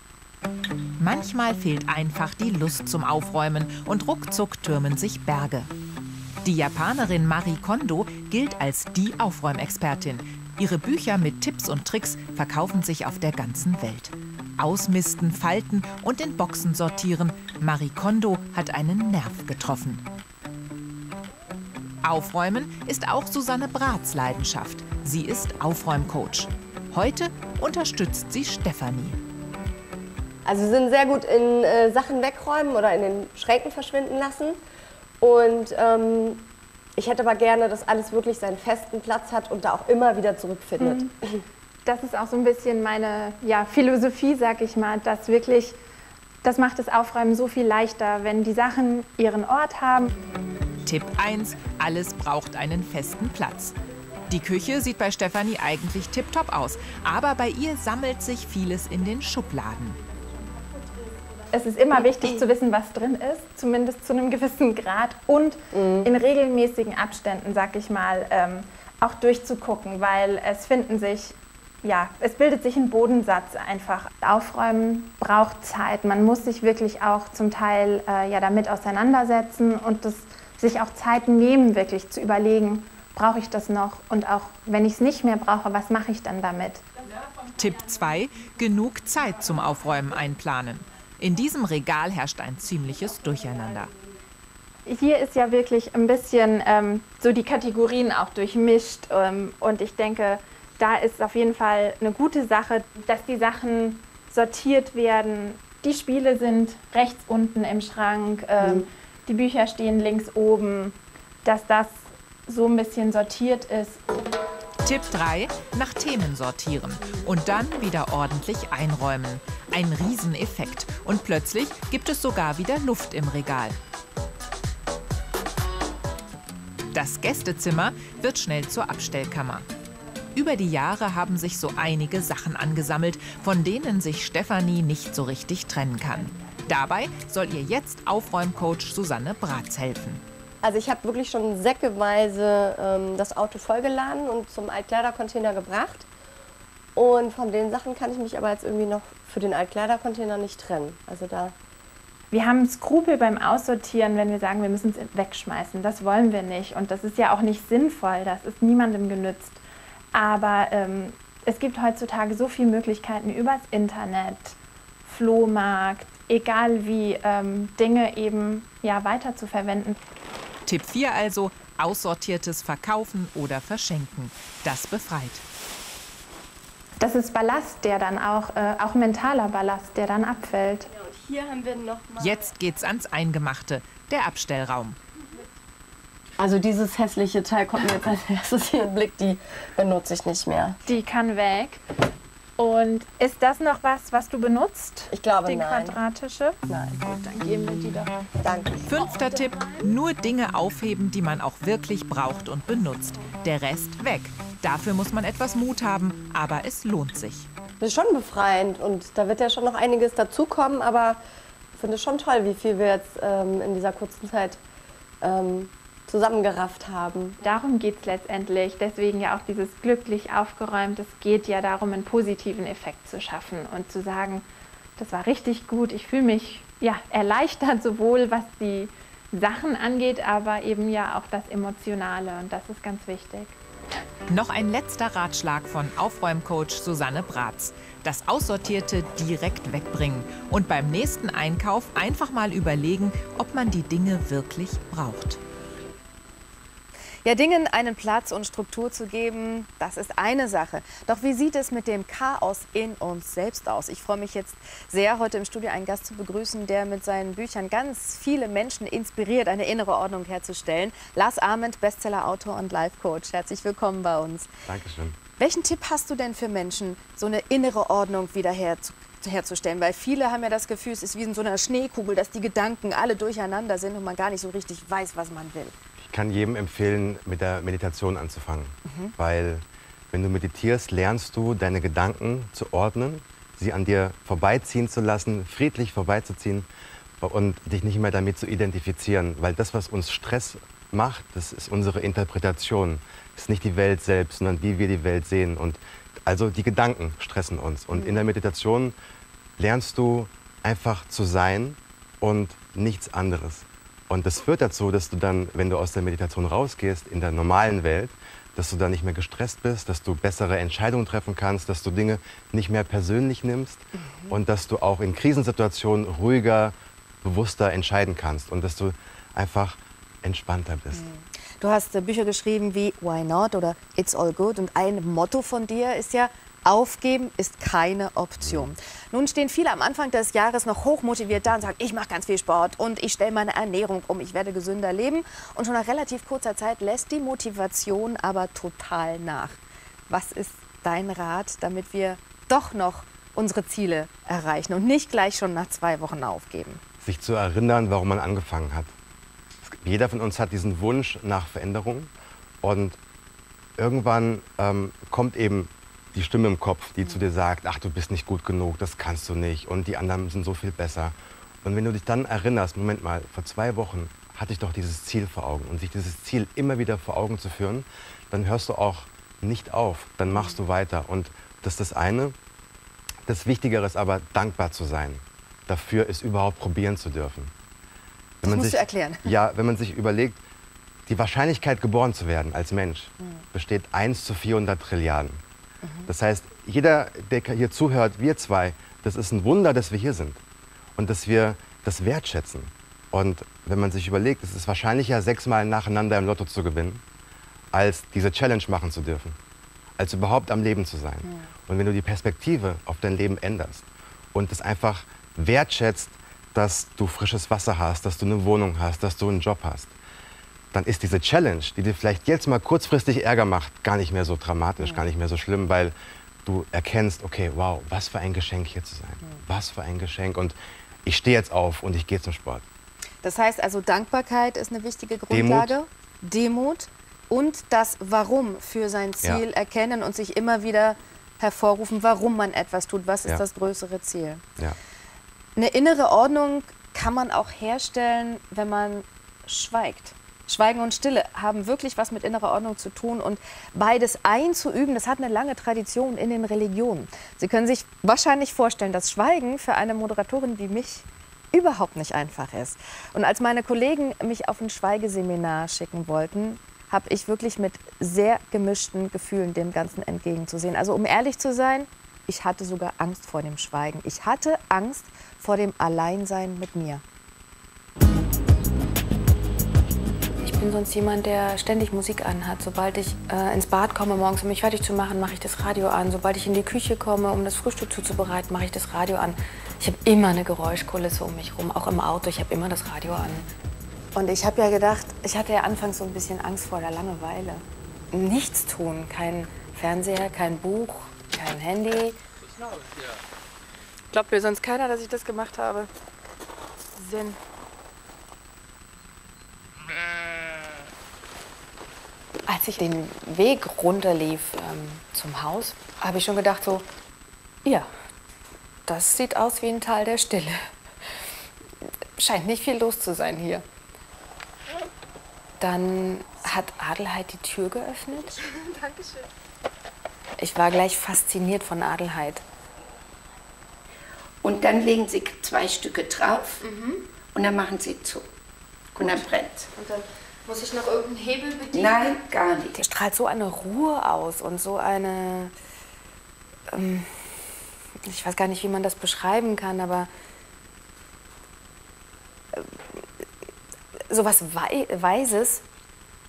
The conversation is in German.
Manchmal fehlt einfach die Lust zum Aufräumen und ruckzuck türmen sich Berge. Die Japanerin Marie Kondo gilt als die Aufräumexpertin. Ihre Bücher mit Tipps und Tricks verkaufen sich auf der ganzen Welt. Ausmisten, falten und in Boxen sortieren. Marie Kondo hat einen Nerv getroffen. Aufräumen ist auch Susanne Bratz Leidenschaft. Sie ist Aufräumcoach. Heute unterstützt sie Stefanie. Also sie sind sehr gut in äh, Sachen wegräumen oder in den Schränken verschwinden lassen. Und ähm, ich hätte aber gerne, dass alles wirklich seinen festen Platz hat und da auch immer wieder zurückfindet. Mhm. Das ist auch so ein bisschen meine ja, Philosophie, sag ich mal, dass wirklich, das macht das Aufräumen so viel leichter, wenn die Sachen ihren Ort haben. Tipp 1, alles braucht einen festen Platz. Die Küche sieht bei Stefanie eigentlich tipptopp aus, aber bei ihr sammelt sich vieles in den Schubladen. Es ist immer wichtig zu wissen, was drin ist, zumindest zu einem gewissen Grad und mhm. in regelmäßigen Abständen, sag ich mal, ähm, auch durchzugucken, weil es finden sich ja, es bildet sich ein Bodensatz einfach. Aufräumen braucht Zeit. Man muss sich wirklich auch zum Teil äh, ja, damit auseinandersetzen und das, sich auch Zeit nehmen, wirklich zu überlegen, brauche ich das noch? Und auch wenn ich es nicht mehr brauche, was mache ich dann damit? Tipp 2. Genug Zeit zum Aufräumen einplanen. In diesem Regal herrscht ein ziemliches Durcheinander. Hier ist ja wirklich ein bisschen ähm, so die Kategorien auch durchmischt. Ähm, und ich denke, da ist auf jeden Fall eine gute Sache, dass die Sachen sortiert werden. Die Spiele sind rechts unten im Schrank, ähm, mhm. die Bücher stehen links oben, dass das so ein bisschen sortiert ist. Tipp 3, nach Themen sortieren und dann wieder ordentlich einräumen. Ein Rieseneffekt und plötzlich gibt es sogar wieder Luft im Regal. Das Gästezimmer wird schnell zur Abstellkammer. Über die Jahre haben sich so einige Sachen angesammelt, von denen sich Stefanie nicht so richtig trennen kann. Dabei soll ihr jetzt Aufräumcoach Susanne Bratz helfen. Also ich habe wirklich schon säckeweise ähm, das Auto vollgeladen und zum Altkleidercontainer gebracht. Und von den Sachen kann ich mich aber jetzt irgendwie noch für den Altkleidercontainer nicht trennen. Also da wir haben Skrupel beim Aussortieren, wenn wir sagen, wir müssen es wegschmeißen. Das wollen wir nicht. Und das ist ja auch nicht sinnvoll. Das ist niemandem genützt. Aber ähm, es gibt heutzutage so viele Möglichkeiten übers Internet, Flohmarkt, egal wie, ähm, Dinge eben ja, weiter zu verwenden. Tipp 4 also, aussortiertes Verkaufen oder Verschenken. Das befreit. Das ist Ballast, der dann auch, äh, auch mentaler Ballast, der dann abfällt. Ja, und hier haben wir noch mal Jetzt geht's ans Eingemachte, der Abstellraum. Also dieses hässliche Teil kommt mir jetzt als erstes hier in den Blick, die benutze ich nicht mehr. Die kann weg. Und ist das noch was, was du benutzt? Ich glaube, Die nein. quadratische? Nein. Gut, dann geben wir die doch. Danke. Fünfter Tipp, nur Dinge aufheben, die man auch wirklich braucht und benutzt. Der Rest weg. Dafür muss man etwas Mut haben, aber es lohnt sich. Das ist schon befreiend und da wird ja schon noch einiges dazukommen, aber ich finde es schon toll, wie viel wir jetzt ähm, in dieser kurzen Zeit ähm, zusammengerafft haben. Darum geht es letztendlich. Deswegen ja auch dieses glücklich aufgeräumt. Es geht ja darum, einen positiven Effekt zu schaffen und zu sagen, das war richtig gut. Ich fühle mich ja, erleichtert, sowohl was die Sachen angeht, aber eben ja auch das Emotionale. Und das ist ganz wichtig. Noch ein letzter Ratschlag von Aufräumcoach Susanne Bratz. Das Aussortierte direkt wegbringen und beim nächsten Einkauf einfach mal überlegen, ob man die Dinge wirklich braucht. Ja, Dingen einen Platz und Struktur zu geben, das ist eine Sache. Doch wie sieht es mit dem Chaos in uns selbst aus? Ich freue mich jetzt sehr, heute im Studio einen Gast zu begrüßen, der mit seinen Büchern ganz viele Menschen inspiriert, eine innere Ordnung herzustellen. Lars Ament, Bestseller-Autor und Life-Coach. Herzlich willkommen bei uns. Dankeschön. Welchen Tipp hast du denn für Menschen, so eine innere Ordnung wieder herzu herzustellen? Weil viele haben ja das Gefühl, es ist wie in so einer Schneekugel, dass die Gedanken alle durcheinander sind und man gar nicht so richtig weiß, was man will. Ich kann jedem empfehlen, mit der Meditation anzufangen. Weil wenn du meditierst, lernst du deine Gedanken zu ordnen, sie an dir vorbeiziehen zu lassen, friedlich vorbeizuziehen und dich nicht mehr damit zu identifizieren. Weil das, was uns Stress macht, das ist unsere Interpretation. Das ist nicht die Welt selbst, sondern wie wir die Welt sehen. Und also die Gedanken stressen uns. Und in der Meditation lernst du einfach zu sein und nichts anderes. Und das führt dazu, dass du dann, wenn du aus der Meditation rausgehst, in der normalen Welt, dass du dann nicht mehr gestresst bist, dass du bessere Entscheidungen treffen kannst, dass du Dinge nicht mehr persönlich nimmst und dass du auch in Krisensituationen ruhiger, bewusster entscheiden kannst und dass du einfach entspannter bist. Du hast äh, Bücher geschrieben wie Why Not oder It's All Good und ein Motto von dir ist ja, Aufgeben ist keine Option. Nun stehen viele am Anfang des Jahres noch hochmotiviert da und sagen, ich mache ganz viel Sport und ich stelle meine Ernährung um, ich werde gesünder leben. Und schon nach relativ kurzer Zeit lässt die Motivation aber total nach. Was ist dein Rat, damit wir doch noch unsere Ziele erreichen und nicht gleich schon nach zwei Wochen aufgeben? sich zu erinnern, warum man angefangen hat. Jeder von uns hat diesen Wunsch nach Veränderung und irgendwann ähm, kommt eben die Stimme im Kopf, die zu dir sagt, ach, du bist nicht gut genug, das kannst du nicht und die anderen sind so viel besser. Und wenn du dich dann erinnerst, Moment mal, vor zwei Wochen hatte ich doch dieses Ziel vor Augen und sich dieses Ziel immer wieder vor Augen zu führen, dann hörst du auch nicht auf, dann machst du weiter. Und das ist das eine. Das Wichtigere ist aber, dankbar zu sein dafür, es überhaupt probieren zu dürfen. Das Wenn man musst sich, du erklären. Ja, wenn man sich überlegt, die Wahrscheinlichkeit, geboren zu werden als Mensch, besteht 1 zu 400 Trilliarden. Das heißt, jeder, der hier zuhört, wir zwei, das ist ein Wunder, dass wir hier sind und dass wir das wertschätzen. Und wenn man sich überlegt, es ist wahrscheinlicher, sechsmal nacheinander im Lotto zu gewinnen, als diese Challenge machen zu dürfen, als überhaupt am Leben zu sein. Und wenn du die Perspektive auf dein Leben änderst und es einfach wertschätzt, dass du frisches Wasser hast, dass du eine Wohnung hast, dass du einen Job hast, dann ist diese Challenge, die dir vielleicht jetzt mal kurzfristig Ärger macht, gar nicht mehr so dramatisch, gar nicht mehr so schlimm, weil du erkennst, okay, wow, was für ein Geschenk hier zu sein. Was für ein Geschenk. Und ich stehe jetzt auf und ich gehe zum Sport. Das heißt also, Dankbarkeit ist eine wichtige Grundlage, Demut, und das Warum für sein Ziel Ja. erkennen und sich immer wieder hervorrufen, warum man etwas tut. Was ist Ja. das größere Ziel? Ja. Eine innere Ordnung kann man auch herstellen, wenn man schweigt. Schweigen und Stille haben wirklich was mit innerer Ordnung zu tun und beides einzuüben, das hat eine lange Tradition in den Religionen. Sie können sich wahrscheinlich vorstellen, dass Schweigen für eine Moderatorin wie mich überhaupt nicht einfach ist. Und als meine Kollegen mich auf ein Schweigeseminar schicken wollten, habe ich wirklich mit sehr gemischten Gefühlen dem Ganzen entgegenzusehen. Also um ehrlich zu sein, ich hatte sogar Angst vor dem Schweigen. Ich hatte Angst vor dem Alleinsein mit mir. Bin sonst jemand, der ständig Musik anhat. Sobald ich äh, ins Bad komme morgens, um mich fertig zu machen, mache ich das Radio an. Sobald ich in die Küche komme, um das Frühstück zuzubereiten, mache ich das Radio an. Ich habe immer eine Geräuschkulisse um mich herum, auch im Auto. Ich habe immer das Radio an. Und ich habe ja gedacht, ich hatte ja anfangs so ein bisschen Angst vor der Langeweile. Nichts tun, kein Fernseher, kein Buch, kein Handy. Glaubt mir sonst keiner, dass ich das gemacht habe. Sinn. Als ich den Weg runterlief ähm, zum Haus, habe ich schon gedacht so, ja, das sieht aus wie ein Tal der Stille. Scheint nicht viel los zu sein hier. Dann hat Adelheid die Tür geöffnet. Dankeschön. Ich war gleich fasziniert von Adelheid. Und dann legen Sie zwei Stücke drauf und dann machen Sie zu. Und dann brennt. Und dann muss ich noch irgendeinen Hebel bedienen? Nein, gar nicht. Der strahlt so eine Ruhe aus und so eine. Ähm, ich weiß gar nicht, wie man das beschreiben kann, aber. äh, so was Wei Weises.